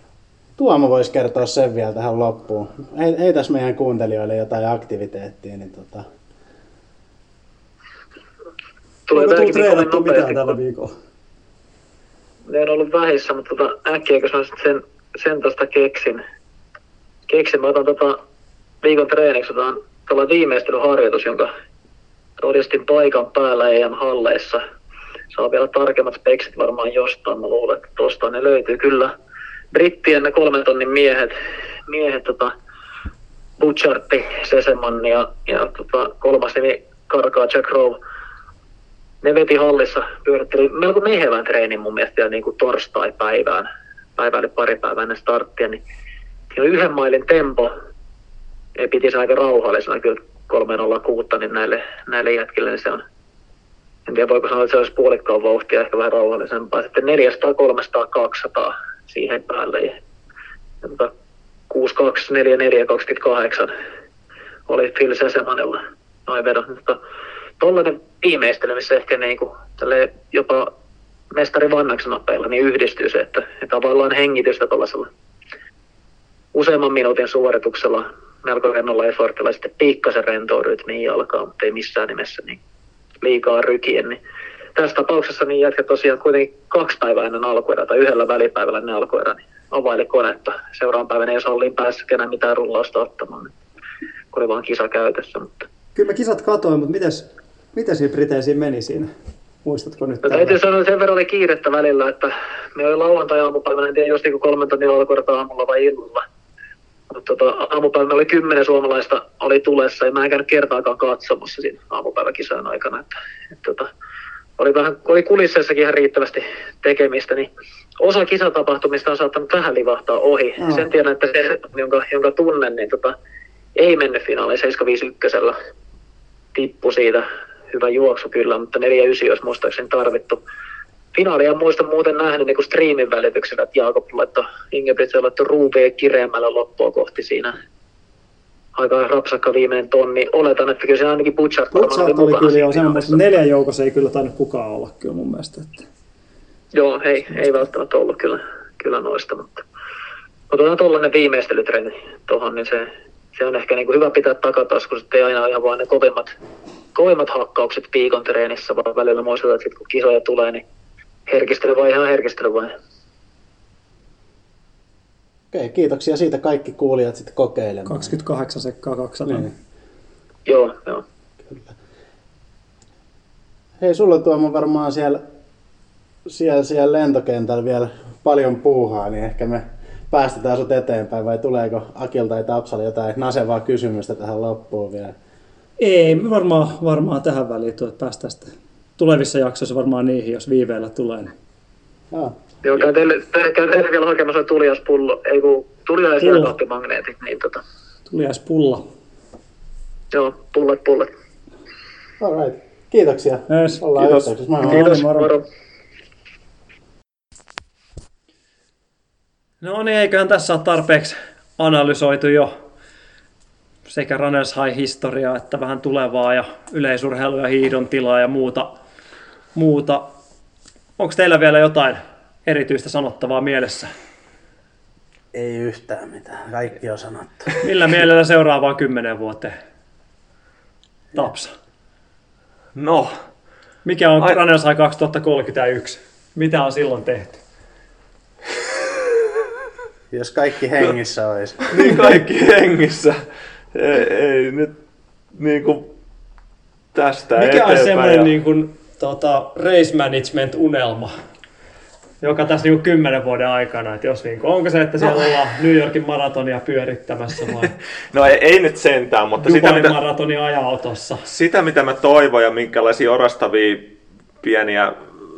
Tuomo voisi kertoa sen vielä tähän loppuun. Ei, ei tässä meidän kuuntelijoille jotain aktiviteettia, niin tota... Tulee Onko tullut treenattu mitään tällä viikolla? Ne on ollut vähissä, mutta tota, äkkiä, kun mä sen, sen tosta keksin, keksin, mä otan tota viikon treeniksi, otan tuolla viimeistelyharjoitus, jonka todistin paikan päällä EM-halleissa – saa vielä tarkemmat speksit varmaan jostain. Mä luulen, että tuosta ne löytyy kyllä. Brittien ne kolmen tonnin miehet, miehet tota, Butchartti, Seseman ja, ja tota, kolmas nimi Karkaa Jack Rowe. Ne veti hallissa, pyöritteli melko mehevän treenin mun mielestä ja niin kuin torstai-päivään, päivään pari päivää ennen starttia, niin oli yhden mailin tempo, ja piti se aika rauhallisena kyllä 306, niin näille, näille jätkille niin se on en tiedä voiko sanoa, että se olisi puolikkaan vauhtia, ehkä vähän rauhallisempaa. Sitten 400, 300, 200 siihen päälle. Ja, ja tota, 62, 44, 28 oli Phil Sesemanilla noin vedot. Mutta tuollainen viimeistely, missä ehkä niin kuin, jopa mestari Vannaksen nopeilla niin yhdistyy se, että, että tavallaan hengitystä tuollaisella useamman minuutin suorituksella melko rennolla effortilla sitten pikkasen rentoon rytmiin jalkaan, mutta ei missään nimessä niin liikaa rykien. Niin tässä tapauksessa niin jätkä tosiaan kuitenkin kaksi päivää ennen alkuerää tai yhdellä välipäivällä ennen alkuerää niin availi konetta. Seuraavan päivänä ei salliin päässyt kenään mitään rullausta ottamaan, niin kun oli vaan kisa käytössä. Mutta... Kyllä mä kisat katoin, mutta mites, miten siinä Briteisiin meni siinä? Muistatko nyt? No, täytyy sanoa, että sen verran oli kiirettä välillä, että me oli lauantai-aamupäivänä, en tiedä, jos niin kolmen tonnin alkuerta aamulla vai illalla. Mutta tota, aamupäivänä oli kymmenen suomalaista oli tulessa ja mä en käynyt kertaakaan katsomassa siinä aamupäiväkisojen aikana. Että, että, tota, oli vähän, oli kulisseissakin ihan riittävästi tekemistä, niin osa kisatapahtumista on saattanut vähän livahtaa ohi. Mm. Sen tiedän, että se, jonka, jonka tunnen, niin tota, ei mennyt finaaliin 751. Tippu siitä. Hyvä juoksu kyllä, mutta 49 olisi muistaakseni tarvittu. Finaalia muista muuten nähnyt niin striimin välityksellä, että Jaakob laittoi, Ingebrigt laittoi ruuvia kireämmällä loppua kohti siinä. Aika rapsakka viimeinen tonni. Oletan, että kyllä se ainakin Butchart Butchart oli kyllä jo semmoista. Neljän joukossa ei kyllä tainnut kukaan olla kyllä mun mielestä. Että... Joo, ei, ei välttämättä ollut kyllä, kyllä noista, mutta otetaan tuollainen viimeistelytreeni tuohon, niin se, se on ehkä niin kuin hyvä pitää takataskussa, että ei aina ihan vaan ne kovimmat, kovimmat hakkaukset piikon treenissä, vaan välillä muistetaan, että sit kun kisoja tulee, niin herkistely vai ihan herkistely vai. Okei, kiitoksia siitä kaikki kuulijat sitten kokeilemaan. 28 sekkaa 200. Niin. Joo, joo. Kyllä. Hei, sulla Tuomo varmaan siellä, siellä, siellä lentokentällä vielä paljon puuhaa, niin ehkä me päästetään sut eteenpäin vai tuleeko Akilta tai Tapsalla jotain nasevaa kysymystä tähän loppuun vielä? Ei, varmaan, varmaan tähän väliin tuo, että päästään sitten tulevissa jaksoissa varmaan niihin, jos viiveellä tulee. Niin. Joo. Joo, käy teille, käy teille vielä hakemassa tuliaspullo, ei kun tuliaispullo. niin tota. Tuliaispulla. Joo, pullat, pullat. Alright. Kiitoksia. Yes. Ollaan Kiitos. yhteyksissä. Moi. Kiitos, moro. moro. No niin, eiköhän tässä ole tarpeeksi analysoitu jo sekä Runners High-historiaa että vähän tulevaa ja yleisurheilu ja hiidon tilaa ja muuta. muuta. Onko teillä vielä jotain erityistä sanottavaa mielessä? Ei yhtään mitään. Kaikki on sanottu. Millä mielellä seuraavaan kymmenen vuoteen? Tapsa. No, Mikä on Ai- Runners High 2031? Mitä on silloin tehty? Jos kaikki hengissä olisi. niin kaikki hengissä. Ei, ei nyt niin kuin tästä Mikä eteenpäin. on semmoinen ja- niin kuin, tota, race management unelma, joka tässä niin kymmenen vuoden aikana, että jos niin kuin, onko se, että siellä ollaan New Yorkin maratonia pyörittämässä vai No ei, ei nyt sentään, mutta sitä mitä, maratonia ajautossa? sitä mitä mä toivon ja minkälaisia orastavia pieniä